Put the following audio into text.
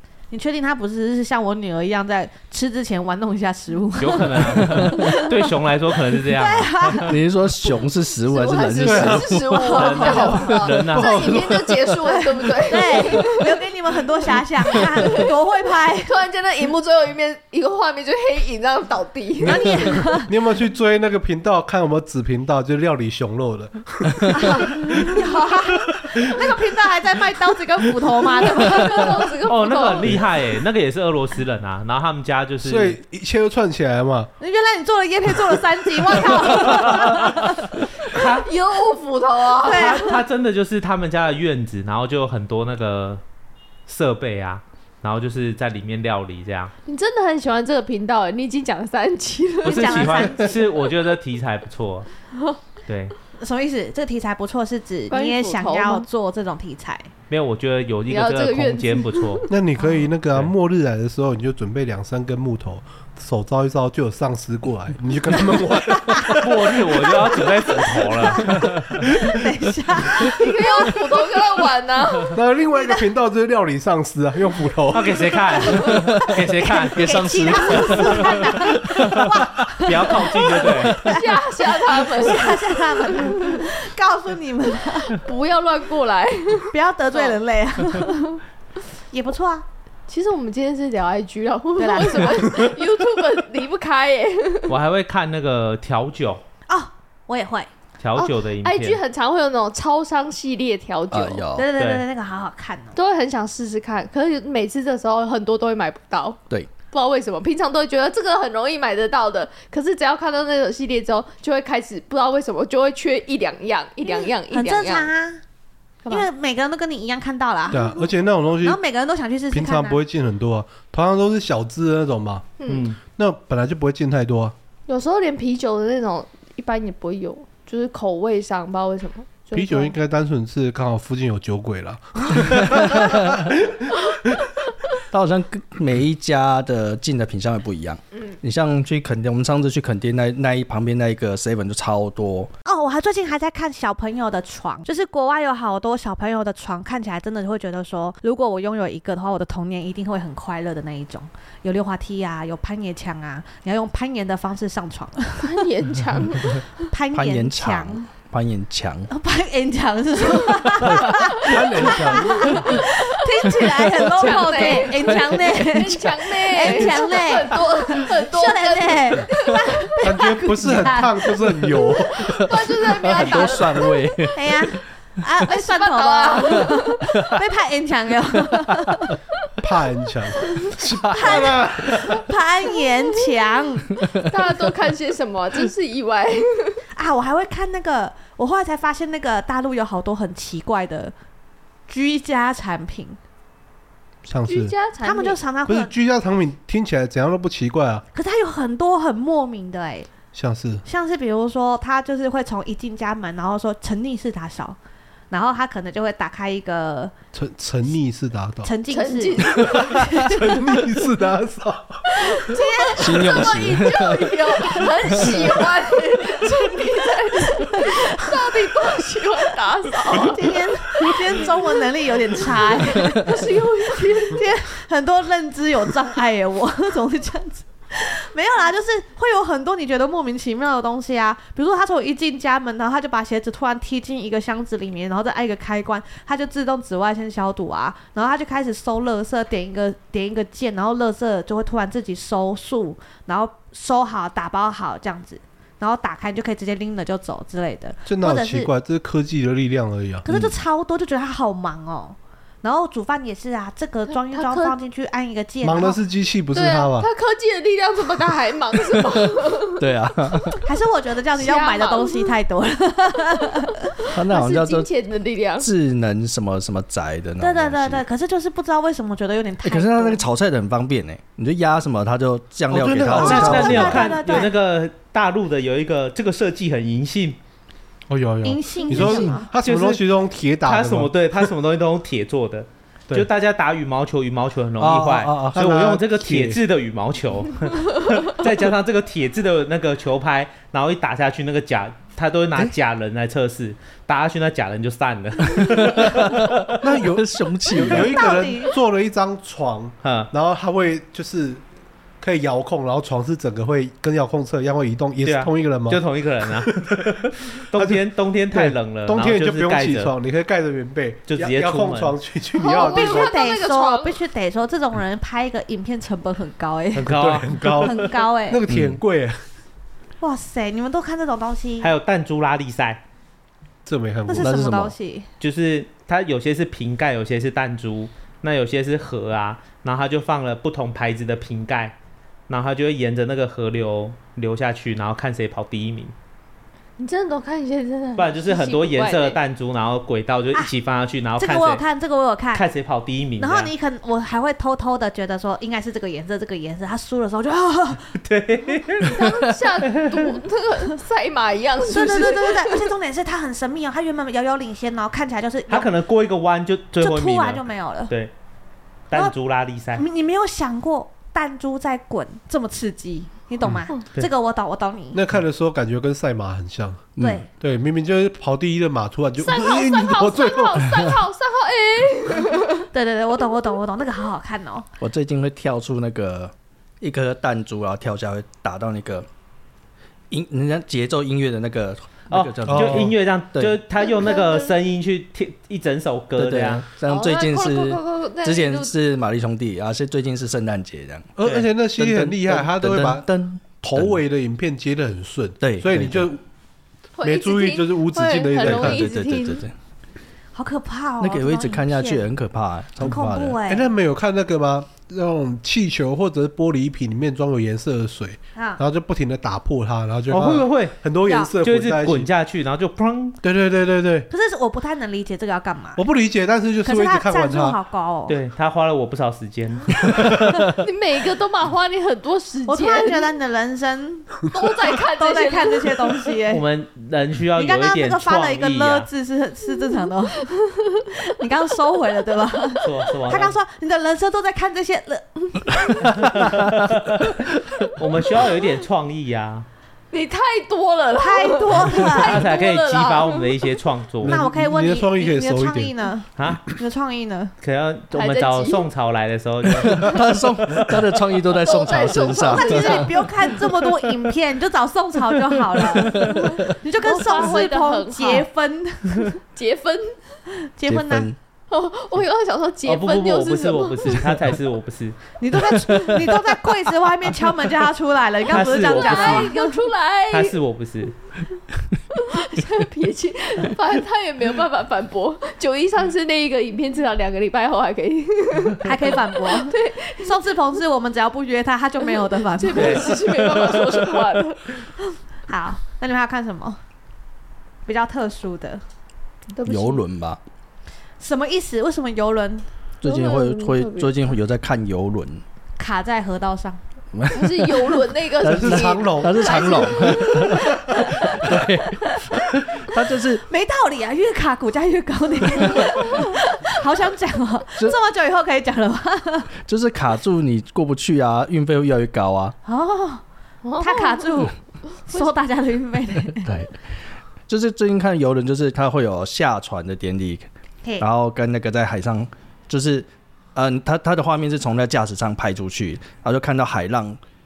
你确定他不是是像我女儿一样在吃之前玩弄一下食物？有可能 啊对熊来说可能是这样 啊，你是说熊是食物还是人是食物？是食物，人啊这影片就结束了，对不对？对，留给你们很多遐想，看多会拍。突然间，那荧幕最后一面一个画面就黑影这样倒地，然后你也 你有没有去追那个频道？看有没有子频道，就是料理熊肉的。那个频道还在卖刀子跟斧头 吗？对吧？哦哦，那个很厉害哎，那个也是俄罗斯人啊，然后他们家就所是以一切都串起来嘛。原来你做了叶片做了三集，我靠！有五斧头啊！对他啊，他真的就是他们家的院子，然后就有很多那个设备啊，然后就是在里面料理这样。你真的很喜欢这个频道，欸你已经讲了三集 了。不是讲了喜欢，是我觉得这题材不错。对，什么意思？这个题材不错，是指关于你也想斧头要吗做这种题材？没有，我觉得有一你要个这这个个院空间不错。那你可以那个啊、哦对末日来的时候，你就准备两三根木头，手招一招就有丧尸过来，你就跟他们玩。末日我就要准备斧头了，等一下，你可以用斧头跟他玩啊呢、 那另外一个频道就是料理丧尸啊，用斧 头要。给谁看？给谁看？别丧其尸他，是不是看到不要靠近，对不对？吓吓他 们，吓吓他们？告诉你们，不要乱过来。不要得罪人类啊！也不错啊，其实我们今天是聊 IG 然后对啦为 什么 YouTube 离不开耶、我还会看那个调酒，哦我也会。调酒的影 i g 片。很常会有那种超商系列调酒，啊有，对对对对对，那个好好看哦。都会很想试试看。可是每次这时候很多都会买不到，对，不知道为什么。平常都会觉得这个很容易买得到的，可是只要看到那种系列之后，就会开始不知道为什么就会缺一两样、一两样、嗯一很两正常样。啊，干因嘛为每个人都跟你一样看到了啊，对啊，而且那种东西然后每个人都想去试试平看啊。常不会进很多啊，通常都是小只的那种嘛，嗯，那本来就不会进太多啊。有时候连啤酒的那种一般也不会有，就是口味上不知道为什么。就是啤酒说应该单纯是刚好附近有酒鬼啦，它好像跟每一家的进的品相也不一样。嗯，你像去垦丁，我们上次去垦丁那那一旁边那一个 seven 就超多，哦，我还最近还在看小朋友的床，就是国外有好多小朋友的床，看起来真的会觉得说，如果我拥有一个的话，我的童年一定会很快乐的那一种。有溜滑梯啊，有攀岩墙啊，你要用攀岩的方式上床， 攀岩墙， 攀攀岩墙墙。攀岩 墙，哦攀岩墙是什么？攀岩墙， 听起来很 local 的墙内岩墙内，岩墙呢？ 岩墙内很多很多秀根兰内，感觉不是很烫就是很油，不然就是在那边要很多打蒜味，哎呀。啊，被蒜头头啊啊， 被攀岩墙了，攀岩墙，看啊，攀岩墙大家都看些什么？真是意外。啊！我还会看那个，我后来才发现那个大陆有好多很奇怪的居家产品，像居是家产品，他们就常常不会是有，居家产品听起来怎样都不奇怪啊，可是它有很多很莫名的哎、像是像是比如说，他就是会从一进家门，然后说沉溺式打扫，然后他可能就会打开一个沉沉溺式打扫，沉浸沉式，浸式沉溺式打扫，新用词，就有很喜欢，沉迷在，到底多喜欢打扫啊？哦今天今天中文能力有点差、欸，不是有一天，今天很多认知有障碍耶、我总是这样子。没有啦，就是会有很多你觉得莫名其妙的东西啊，比如说他从一进家门，然后他就把鞋子突然踢进一个箱子里面，然后再按一个开关，它就自动紫外线消毒啊，然后他就开始收垃圾，点一个点一个键，然后垃圾就会突然自己收束，然后收好打包好这样子，然后打开你就可以直接拎了就走之类的。这哪或有者是奇怪？这是科技的力量而已啊！可是就超多，就觉得他好忙哦。然后煮饭也是啊，这个装一他装可放进去按一个键，忙然的后 是机器，不是对他吧啊，？他科技的力量这么大，还忙是吗？ 对啊，还是我觉得这样子要买的东西太多了。他那好像是叫做金钱的力量。智能什么什么宅的那对种。对对对，。可是就是不知道为什么觉得有点太哎，多。可是他那个炒菜的很方便呢，欸你就压什么，他就酱料哦对给那个他好自己像炒那对你有对看对对有那个大陆的有一个这个设计很银杏，哦，有有银，杏你是说什么？他什么东西都用铁打它的什么吗？对它什么东西都用铁做的。 对就大家打羽毛球，羽毛球很容哦易坏哦哦哦，所以它我拿用这个铁铁质的羽毛 球，再加上这个铁质的那个球拍，然后一打下去，那个假他都会拿假人来测试，打下去那假人就散 了。那有 有凶器有有一个到底人做了一张床，嗯，然后他会就是可以遥控，然后床是整个会跟遥控车一样会移动，也对是啊同一个人吗？就同一个人 啊。冬天冬天太冷了，冬天呃然你就后就不是用盖起着。床，你可以盖着棉被，就直遥接遥出控门床去去哦你要我的必地也方须，看到得那说，个床必须得说，这种人拍一个影片成本很高哎、很 高啊，很高。 很高哎、哦那个铁很贵耶，哇塞，你们都看这种东西还？有弹珠拉力赛，这没看那过是。那什是么什么东西？就是它有些是瓶盖，有些是弹珠，那有些是河啊，然后它就放了不同牌子的瓶盖，然后它就会沿着那个河流流下去，然后看谁跑第一名。你真的都看一些真的，不啊然就是很多颜色的弹珠，然后轨道就一起放下去，然后这看个我有谁看，这个我有看。看谁跑第一名这然样。后 你可能我还会偷偷的觉得说，应该是这个颜色，这个颜色。他输的时候就啊，像赌那个赛马一样，是对不对对是？对对对，而且重点是他很神秘哦，他原本遥遥领先，然后看起来就是他可能过一个弯就最后就一名突然就了。没有了。对，然后弹珠拉力赛，你你没有想过弹珠在滚这么刺激，你懂吗？嗯对这个我懂，我懂你。那看的时候感觉跟赛马很像，嗯对，对，明明就是跑第一的马，突然就，三号哎，你三怎号么最三后号三号三号，哎，对对对，我懂我懂我懂，那个好好看哦。 我最近会跳出那个一颗弹珠，然后跳下会打到那个音，人家节奏音乐的那个那哦个叫什么？就音乐哦这样，对就他用那个声音去贴一整首歌对这对样啊。。像最哦近是之前是是玛丽兄弟，然啊后是最近是圣诞节这样。而对呃而且那系列很厉害，他都会把灯头尾的影片接的很顺，对所以你对就没注意，就是无止境的一直在很容看易。对一直对听对对对，好可怕哦！那个我一直看下去，这种影片，很可怕欸，超很可恐怕怖的。哎，哎。那你们有看那个吗？那种气球或者是玻璃瓶里面装有颜色的水，哎啊然，后就不停的打破它，然后就哦，会不会很多颜色就一啊混直在一滚起。下去，然后就砰，对对对对对，可是我不太能理解这个要干嘛。我不理解，但是就是可会是一他直看完赞助它。好高哦。对他花了我不少时间。 你每一个都蛮花你很多时我突然间，觉得你的人生都在 看都在这些。看这些东西 哎 我。们人需要你有刚一刚那点个发创了一个意 了啊，字是是正常的 哦，你刚刚收回了对吧？是吧？是吧？他刚说你的人生都在看这些呃了，我们需要有一点创 意啊，你太多了啦，太多 了。他才可以多了激啦发我们的一些创作 那我可以问你的创意可以你的熟一创意点呢？ 啊。你的创意呢？可能我还们在找急宋朝来的 时候就，哦他送他的创意都在宋朝身上那，其实你不用看这么多影片，你就找宋朝就好了，你就跟宋世鹏结婚，结婚结婚啊呢？结哦，我刚刚想说哦结不不婚不，又我不什是我么不？是，他才是我 不是，你都在你都在柜子外面敲门叫他出来了，你刚刚不是这样讲啊他吗 来？给我出哎来！他是我不是，撇清，反正他也没有办法反驳。九一上次那一个影片，至少两个礼拜后还可以，还可以反驳？对，宋世鹏是我们只要不约他，他就没有的反这驳。部戏 是没办法说实话的。好，那你们还要看什么比较特殊的？对不起游轮吧。什么意思？为什么游轮最近会游轮会特别最近会有在看游轮，卡在河道上？ 不是游轮那个但什 是么长龙他是长龙，他就是没道理啊，越卡股价越高呢。好想讲哦，这这么久以后可以讲了吗？就是卡住你过不去啊，运费会越来越高啊。哦，他卡住收大家的运费呢。对，就是最近看游轮，就是它会有下船的典礼，嘿然后跟那个在海上，就是嗯，它它的画面是从那驾驶舱拍出去，然后就看到海浪。